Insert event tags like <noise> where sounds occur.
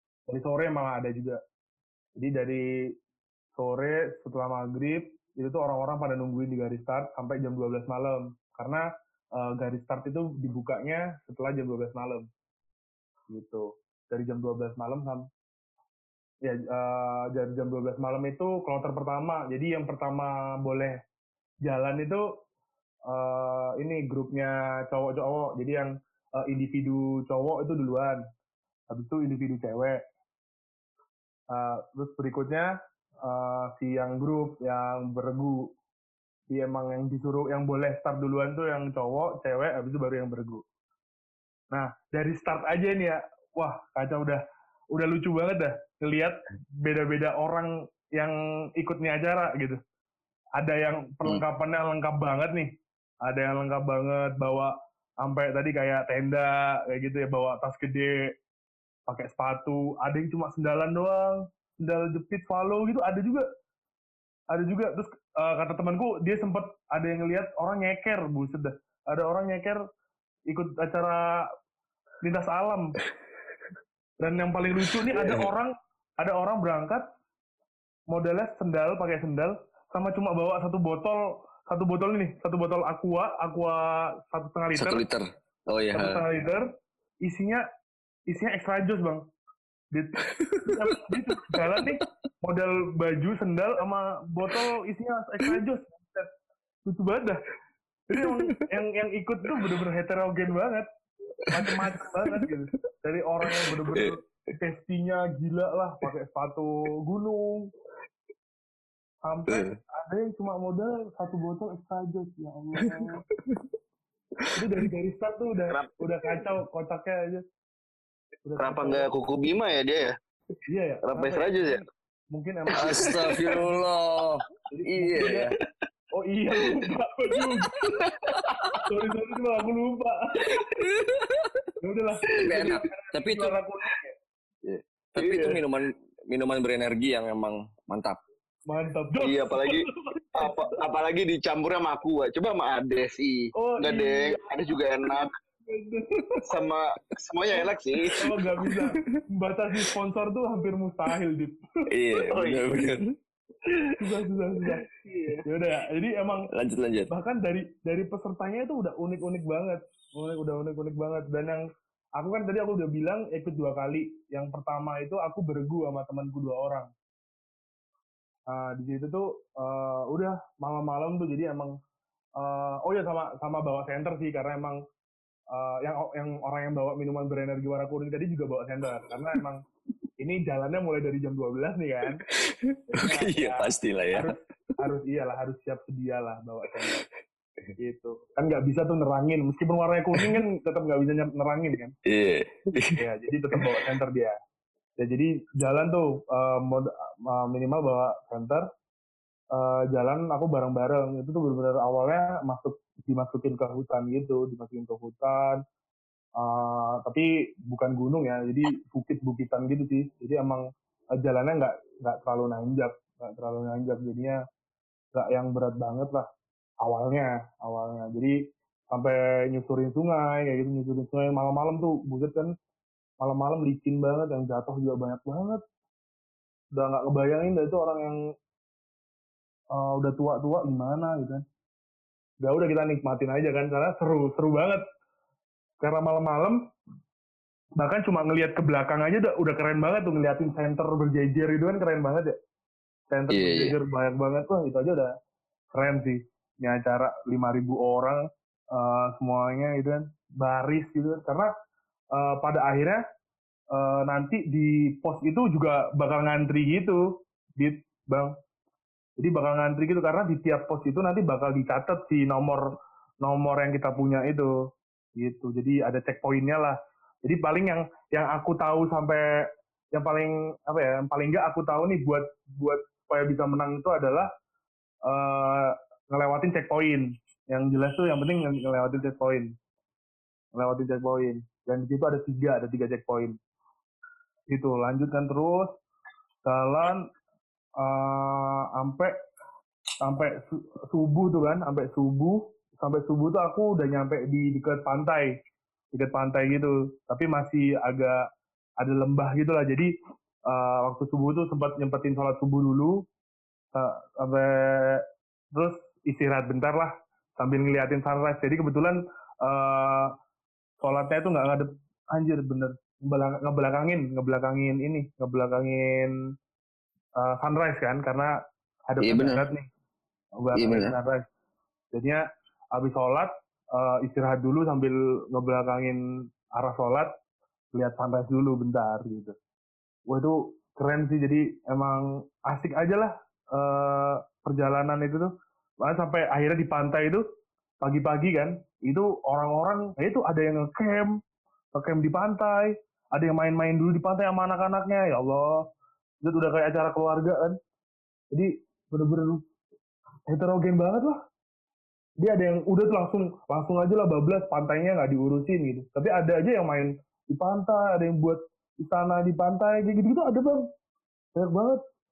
Dari sore malah ada juga. Jadi dari sore setelah maghrib itu tuh orang-orang pada nungguin di garis start sampai jam 12 malam. Karena uh, garis start itu dibukanya setelah jam 12 malam. Gitu. Dari jam 12 malam sampai ya uh, dari jam 12 malam itu kloter pertama. Jadi yang pertama boleh jalan itu uh, ini grupnya cowok-cowok. Jadi yang uh, individu cowok itu duluan. Habis itu individu cewek. Uh, terus berikutnya uh, si yang grup yang beregu. Jadi emang yang disuruh yang boleh start duluan tuh yang cowok, cewek, habis itu baru yang beregu. Nah, dari start aja nih ya, wah kacau udah udah lucu banget dah ngelihat beda-beda orang yang ikut nih acara gitu. Ada yang perlengkapannya hmm. lengkap banget nih. Ada yang lengkap banget bawa sampai tadi kayak tenda kayak gitu ya bawa tas gede, pakai sepatu. Ada yang cuma sendalan doang, sendal jepit follow gitu ada juga. Ada juga terus uh, kata temanku dia sempat ada yang ngelihat orang nyeker buset dah. Ada orang nyeker ikut acara lintas alam. Dan yang paling lucu nih ada <laughs> orang ada orang berangkat modelnya sendal pakai sendal sama cuma bawa satu botol satu botol ini satu botol aqua aqua satu setengah liter. Satu liter. Oh iya. Satu setengah liter. Isinya isinya extra jus bang di, di, jalan nih model baju sendal sama botol isinya extra jus. Lucu banget dah. Jadi yang yang, yang ikut tuh bener-bener heterogen banget. Macam-macam banget gitu. Dari orang yang bener-bener testinya gila lah pakai sepatu gunung. Sampai ada yang cuma modal satu botol extra jus ya Allah. Itu dari dari start tuh udah Kenapa? udah kacau kotaknya aja udah kenapa nggak kuku bima ya dia ya iya ya kenapa jus ya mungkin emang Astagfirullah iya ya Oh iya lupa aku juga. sorry sorry cuma aku lupa. ya udahlah. Tapi enak. Tapi itu. Ya. Tapi iya. itu minuman minuman berenergi yang emang mantap. Mantap. Iya apalagi apa, apalagi dicampur sama aku. Coba sama Ade sih. Oh, Enggak iya. deh, Ade juga enak. Sama semuanya enak sih. Kalau nggak bisa membatasi sponsor tuh hampir mustahil, Dit. iya, <laughs> oh, iya. benar-benar. Susah susah susah. Iya. ya udah ya jadi emang lanjut lanjut. bahkan dari dari pesertanya itu udah unik unik banget. Unik udah unik unik banget. Dan yang aku kan tadi aku udah bilang ikut dua kali. Yang pertama itu aku bergu sama temanku dua orang. Nah di situ tuh uh, udah malam-malam tuh. Jadi emang uh, oh ya sama sama bawa center sih. Karena emang uh, yang yang orang yang bawa minuman berenergi warna kuning tadi juga bawa center karena emang ini jalannya mulai dari jam 12 nih kan. <laughs> iya ya, pastilah ya. Harus, harus iyalah harus siap sedia lah bawa sendal. gitu kan nggak bisa tuh nerangin meskipun warnanya kuning kan tetap nggak bisa nerangin kan iya yeah. ya jadi tetap bawa center dia ya jadi jalan tuh uh, mod, uh, minimal bawa center uh, jalan aku bareng-bareng itu tuh benar-benar awalnya masuk dimasukin ke hutan gitu dimasukin ke hutan Uh, tapi bukan gunung ya, jadi bukit-bukitan gitu sih. Jadi emang uh, jalannya nggak nggak terlalu nanjak, nggak terlalu nanjak. Jadinya nggak yang berat banget lah awalnya, awalnya. Jadi sampai nyusurin sungai kayak gitu, nyusurin sungai malam-malam tuh buset kan malam-malam licin banget, yang jatuh juga banyak banget. Udah nggak kebayangin itu orang yang uh, udah tua-tua gimana gitu kan. Gak udah kita nikmatin aja kan, karena seru, seru banget karena malam-malam bahkan cuma ngelihat ke belakang aja udah, udah keren banget tuh ngeliatin center berjejer itu kan keren banget ya center yeah, iya. berjejer yeah. banyak banget tuh itu aja udah keren sih ini acara 5000 orang uh, semuanya itu kan baris gitu kan karena uh, pada akhirnya uh, nanti di pos itu juga bakal ngantri gitu di bang jadi bakal ngantri gitu karena di tiap pos itu nanti bakal dicatat si nomor nomor yang kita punya itu. Gitu jadi ada checkpointnya lah. Jadi paling yang yang aku tahu sampai yang paling apa ya yang paling enggak aku tahu nih buat buat supaya bisa menang itu adalah uh, ngelewatin checkpoint. Yang jelas tuh yang penting ngelewatin checkpoint. Ngelewatin checkpoint. Dan di situ ada tiga ada tiga checkpoint. Itu lanjutkan terus. Jalan uh, sampai sampai subuh tuh kan, sampai subuh, sampai subuh tuh aku udah nyampe di dekat pantai, dekat pantai gitu. Tapi masih agak ada lembah gitu lah. Jadi uh, waktu subuh tuh sempat nyempetin sholat subuh dulu, uh, sampai terus istirahat bentar lah sambil ngeliatin sunrise. Jadi kebetulan uh, sholatnya itu nggak ngadep anjir bener ngebelakangin ngebelakangin ini ngebelakangin uh, sunrise kan karena ada iya, benar. nih. Iya, bener. sunrise. Jadinya habis sholat uh, istirahat dulu sambil ngebelakangin arah sholat lihat sunrise dulu bentar gitu. Wah itu keren sih. Jadi emang asik aja lah uh, perjalanan itu tuh. Bahkan sampai akhirnya di pantai itu pagi-pagi kan itu orang-orang ya itu ada yang ngecamp ngecamp di pantai ada yang main-main dulu di pantai sama anak-anaknya ya Allah itu udah kayak acara keluarga kan. Jadi bener-bener heterogen banget lah. Dia ada yang udah tuh langsung langsung aja lah bablas pantainya nggak diurusin gitu. Tapi ada aja yang main di pantai ada yang buat istana di pantai kayak gitu gitu ada bang. Banyak banget.